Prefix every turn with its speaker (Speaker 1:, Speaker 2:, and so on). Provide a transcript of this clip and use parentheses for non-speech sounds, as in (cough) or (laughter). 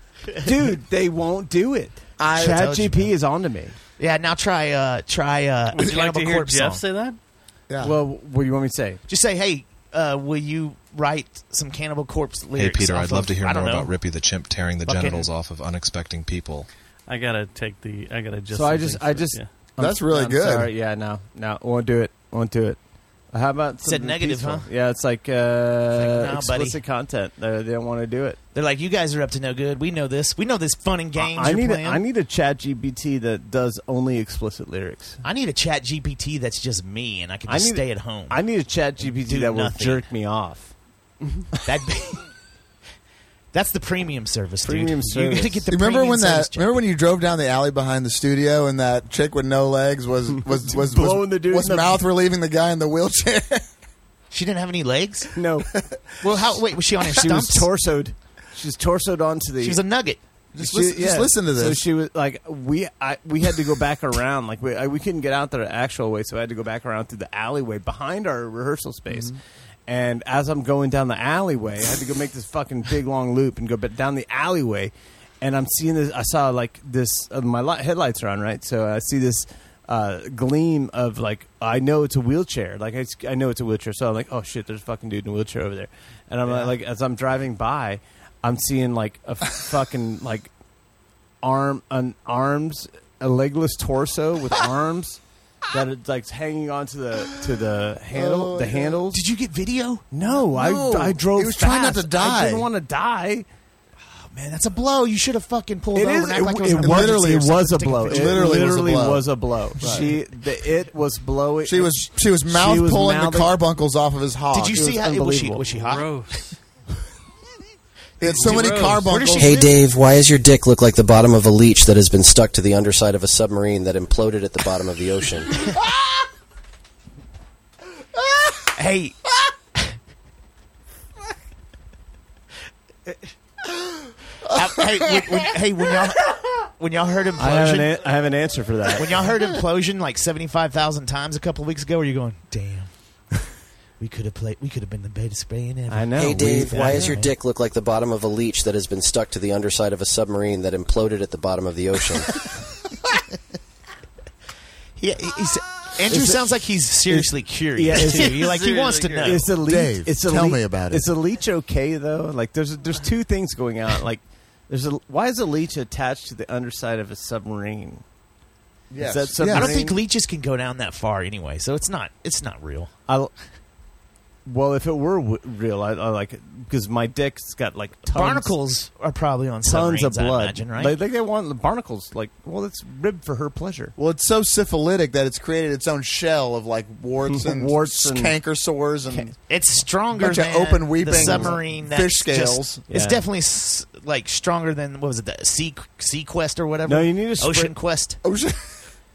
Speaker 1: genius. dude. They won't do it.
Speaker 2: I
Speaker 1: Chat
Speaker 2: told you,
Speaker 1: GP is onto me.
Speaker 2: Yeah, now try uh try uh
Speaker 3: Would you like
Speaker 2: Cannibal
Speaker 3: to hear
Speaker 2: Corpse
Speaker 3: Jeff
Speaker 2: song.
Speaker 3: say that?
Speaker 4: Yeah.
Speaker 1: Well, what do you want me to say?
Speaker 2: Just say, "Hey, uh will you write some Cannibal Corpse
Speaker 5: Hey,
Speaker 2: lyrics?"
Speaker 5: Peter,
Speaker 2: off
Speaker 5: I'd love
Speaker 2: of-
Speaker 5: to hear
Speaker 2: I
Speaker 5: more
Speaker 2: don't know.
Speaker 5: about Rippy the Chimp tearing the
Speaker 2: Fucking-
Speaker 5: genitals off of unexpecting people.
Speaker 3: I gotta take the. I gotta just.
Speaker 1: so I just, I just. I'm-
Speaker 4: That's really
Speaker 1: I'm
Speaker 4: good.
Speaker 1: Sorry. Yeah, no, no, won't do it. Won't do it. How about
Speaker 2: Said
Speaker 1: something
Speaker 2: negative,
Speaker 1: peaceful?
Speaker 2: huh?
Speaker 1: Yeah, it's like, uh,
Speaker 2: like, nah, buddy.
Speaker 1: explicit content. They, they don't want to do it.
Speaker 2: They're like, "You guys are up to no good. We know this. We know this fun and games
Speaker 1: I
Speaker 2: you're
Speaker 1: need, a,
Speaker 2: playing."
Speaker 1: I need a Chat GBT that does only explicit lyrics.
Speaker 2: I need a Chat GPT that's just me, and I can
Speaker 1: I
Speaker 2: just
Speaker 1: need
Speaker 2: stay at home.
Speaker 1: I need a Chat
Speaker 2: Do
Speaker 1: GPT that will
Speaker 2: nothing.
Speaker 1: jerk me
Speaker 2: (laughs)
Speaker 1: off.
Speaker 2: (laughs) That (laughs) be- that's the premium service, dude.
Speaker 1: Premium
Speaker 2: You gotta
Speaker 1: service.
Speaker 2: get the
Speaker 4: You remember
Speaker 2: premium
Speaker 4: when
Speaker 2: service
Speaker 4: that?
Speaker 2: check.
Speaker 4: Remember when you drove down the alley behind the studio and that chick with no legs
Speaker 1: (laughs)
Speaker 4: was was was, was
Speaker 1: Blowing the dude
Speaker 4: was
Speaker 1: in the-
Speaker 4: mouth relieving the guy in the
Speaker 1: (laughs)
Speaker 4: wheelchair.
Speaker 2: she didn't have any legs?
Speaker 1: No,
Speaker 2: Well, how? Wait, was she on her
Speaker 1: she was
Speaker 2: stumps?
Speaker 1: torsoed. She's torsoed onto the.
Speaker 2: she was a nugget.
Speaker 4: Just,
Speaker 1: She-
Speaker 4: listen, just
Speaker 1: yeah.
Speaker 4: listen to
Speaker 1: So
Speaker 4: this.
Speaker 1: she was like, we I, we had to go back around. Like we I, we couldn't get out the actual way, so I had to go back around through the alleyway behind our rehearsal space. And as I'm going down the alleyway, I had to go make this fucking big long loop and go ba- down the alleyway. And I'm seeing this. I saw like this. Uh, my li- headlights are on, right? So I see this uh, gleam of like I know it's a wheelchair. Like I, s- I know it's a wheelchair. So I'm like, oh shit, there's a fucking dude in a wheelchair over there. And I'm like, as I'm driving by, I'm seeing like a fucking like arm an arms a legless torso with arms that it's like hanging onto the to the handle the handles.
Speaker 2: Did you get video?
Speaker 1: no,
Speaker 4: No.
Speaker 1: I I drove.
Speaker 4: He was trying not
Speaker 1: fast.
Speaker 4: to die.
Speaker 1: I didn't want to die.
Speaker 2: Oh, Man, that's a blow. You should have fucking pulled
Speaker 1: It
Speaker 2: over
Speaker 1: is.
Speaker 2: and
Speaker 1: It,
Speaker 2: act like it was
Speaker 1: it
Speaker 2: an
Speaker 1: was
Speaker 2: emergency
Speaker 1: literally
Speaker 2: or
Speaker 1: was a
Speaker 2: something.
Speaker 1: blow.
Speaker 4: picture.
Speaker 1: It
Speaker 4: Literally was a
Speaker 1: literally
Speaker 4: blow.
Speaker 1: was a blow. She the it was blowing.
Speaker 4: She was she was mouth
Speaker 1: was
Speaker 4: pulling the
Speaker 1: mouthing-
Speaker 4: carbunkles off of his hog.
Speaker 2: Did you
Speaker 1: It
Speaker 2: see
Speaker 1: was
Speaker 2: how was she
Speaker 1: unbelievable.
Speaker 2: was Oh, she hot?
Speaker 4: (laughs) He had so many
Speaker 3: Rose. Where
Speaker 2: Oh,
Speaker 4: carbunkles.
Speaker 3: does she
Speaker 6: Hey, Dave, why does your dick look like the bottom of a leech that has been stuck to the underside of a submarine that imploded at the bottom of the ocean?
Speaker 2: Hey, Uh, hey, when, when, hey, when y'all when y'all heard
Speaker 1: I have, an,
Speaker 2: implosion,
Speaker 1: an- I have an answer for that.
Speaker 2: when y'all heard implosion like seventy five thousand times a couple weeks ago, were you going, damn? We could have played. We could have been the beta Spain
Speaker 1: (laughs)
Speaker 2: ever.
Speaker 1: I know.
Speaker 6: hey,
Speaker 1: we-
Speaker 6: Dave, why does your
Speaker 2: man.
Speaker 6: dick look like the bottom of a leech that has been stuck to the underside of a submarine that imploded at the bottom of the
Speaker 1: (laughs)
Speaker 6: ocean?
Speaker 2: Yeah, he- he's, Andrew sounds like he's seriously
Speaker 1: yeah,
Speaker 2: (laughs) curious.
Speaker 1: is it-
Speaker 2: too. He, like he wants to know.
Speaker 1: Is the leech?
Speaker 4: Dave,
Speaker 1: is the
Speaker 4: tell
Speaker 1: leech-
Speaker 4: me about it.
Speaker 1: Is the leech okay though? Like, there's there's two things going
Speaker 2: (laughs)
Speaker 1: on. Like, there's a why is a leech attached to the underside of a submarine?
Speaker 4: Yes.
Speaker 1: Is that something-
Speaker 2: I
Speaker 4: Yes.
Speaker 2: don't think leeches can go down that far anyway, so it's not. It's not real.
Speaker 1: I, well, if it were w- real, I, I like because my dick's got like tons,
Speaker 2: Barnacles are probably on
Speaker 1: tons of
Speaker 2: submarines, I
Speaker 1: blood.
Speaker 2: imagine, right?
Speaker 1: Like, like they want the barnacles. Like, well, it's ribbed for her pleasure.
Speaker 4: Well, it's so syphilitic that it's created its own shell of like
Speaker 1: (laughs)
Speaker 4: warts and
Speaker 1: Warts and-
Speaker 4: canker sores and
Speaker 2: It's stronger
Speaker 4: Bunch of
Speaker 2: than
Speaker 4: open
Speaker 2: the
Speaker 4: weeping
Speaker 2: submarine that's
Speaker 4: fish
Speaker 2: just-
Speaker 4: scales.
Speaker 2: It's
Speaker 1: Yeah.
Speaker 2: definitely s- like stronger than what was it the sea sea quest or whatever.
Speaker 1: No, you need a spray-
Speaker 2: ocean quest.
Speaker 4: ocean.